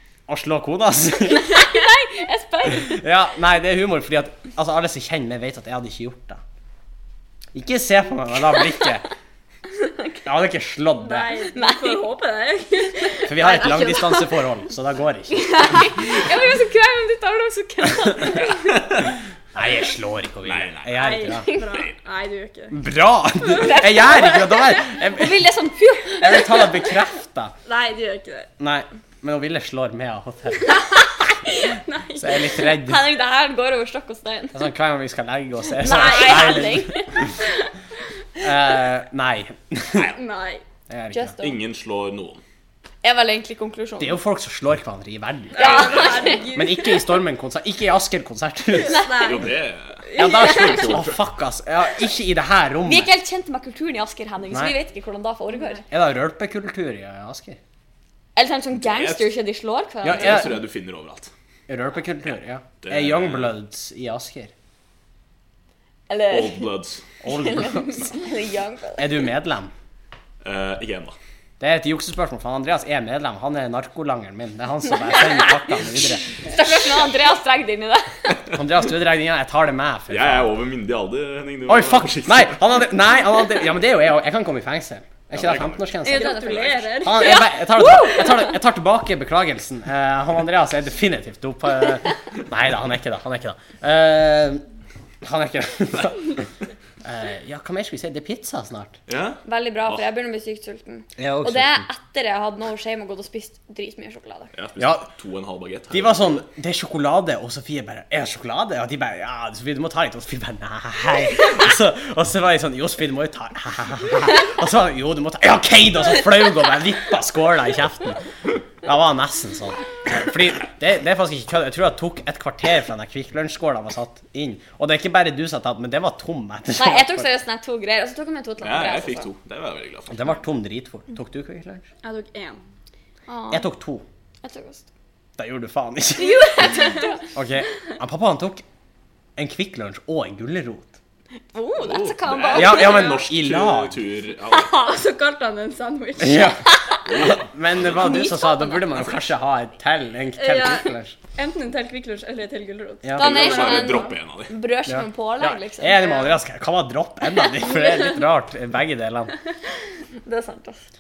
Å slå kona, altså. Jeg spør. Ja, nei, det er humor, fordi at altså, alle som kjenner meg, vet at jeg hadde ikke gjort det. Ikke se på meg med det blikket. Jeg hadde ikke slått det. Nei, du får håpe det. For vi har et langdistanseforhold, så det går ikke. Jeg blir så kveil om du tar det så kødda. Nei, jeg slår ikke Nei, William. nei. Jeg gjør ikke det. Nei, bra. Nei, du gjør ikke det. Bra! Jeg gjør ikke det. Da er- Og Jeg, Ville er sånn fju. jeg vil ta det bekrefta. Nei, du gjør ikke det. Nei, men hun ville slår meg av og til. Nei. Så jeg er litt redd. Det Henning, det her går over stokk og stein. er sånn, hver gang vi skal legge oss, er jeg sånn Nei, Henning. Eh, nei. Nei. Det er, ikke. Just det. don't. Ingen slår noen. Er vel egentlig det konklusjonen. er jo folk som slår hverandre i verden. Herregud. Men ikke i Stormen-konsert. Ikke i Asker-konserthus. Jo, Nei. det Ja, der slo det Å, fuck, ass. Ja, ikke i det her Vi er rommet. ikke helt kjent med kulturen i Asker, Henning, så Nei. vi vet ikke hvordan det foregår. Er det rølpekultur i Asker? Eller sånn sånn gangster ikke de slår Ja, hverandre. ja. det tror jeg du finner overalt. Rølpekultur, ja. Det- Er Youngbloods i Asker? Eller, Old Bloods. Old Bloods. eller young. Er du medlem? Eh, ikke ennå. Det er et juksespørsmål, for Andreas er medlem. Han er narkolangeren min. Det er han som bare sender pakkene videre. Stakkars når Andreas drar det inn i det. Andreas, du drar den igjen. Jeg tar det med. For. Jeg er over myndig alder, Henning. Du må Oi, være fuck! forsiktig. Nei, han hadde, nei han hadde, ja, men det er jo jeg òg. Jeg kan komme i fengsel. Er Ja, ikke det det kan du. 15-årsgrense? Gratulerer. Han, Ah, jeg, jeg, tar, det- jeg, tar, det- jeg tar tilbake beklagelsen. Eh, han Andreas er definitivt dopa. nei da, han er ikke det. Han er ikke det. Eh, han er ikke det. Eh, ja, hva mer skal vi si? Det er pizza snart. Ja? Veldig bra, for jeg begynner å bli sykt sulten. Og det er etter jeg hadde noe shame og gått og spist dritmye sjokolade. Jeg har spist Ja. to og en halv bagett. de var sånn Det er sjokolade, og Sofie bare Er det sjokolade? Og de bare Ja, Sofie, du må ta litt. Og Sofie bare Nei. Og så, og så var jeg sånn Jo, Sofie, du må jo ta Og så var jeg, Jo, du må ta Ja, OK, da! Så flau og bare vippa skåla i kjeften. Da var han nesten sånn. Fordi det, det er faktisk ikke kødd. Jeg tror det tok et kvarter fra den Kvikk Lunsj-skåla var satt inn. Og det er ikke bare du som har tatt, men den var tom etter Nei, jeg tok seriøst ned to greier, og så tok jeg med to til Ja, jeg Andreas. fikk også. to. Det var jeg veldig glad for. Den var tom dritfort. Tok du Kvikk Lunsj? Jeg tok én. Ah, Jeg tok to. jeg tok også. Det gjorde du faen ikke. OK. Ja, pappa han tok en Kvikk Lunsj og en gulrot. Oh, that's a combo. Det er Ja, ja, men norsk i lag. tur. Ja, Og så kalte han det en sandwich. Ja. Men det var du som sa da burde man jo kanskje ha et til. En til Ja. Kvikklunch. Enten en til Kvikk Lunsj eller til gulrot. Ja. Da er det jeg er bare sånn- droppe en av de. Brødskive Ja. med Ja, pålegg, jeg liksom. er enig med Andreas. Kan man droppe en av de? For det er litt rart, begge delene. Det er sant, ass.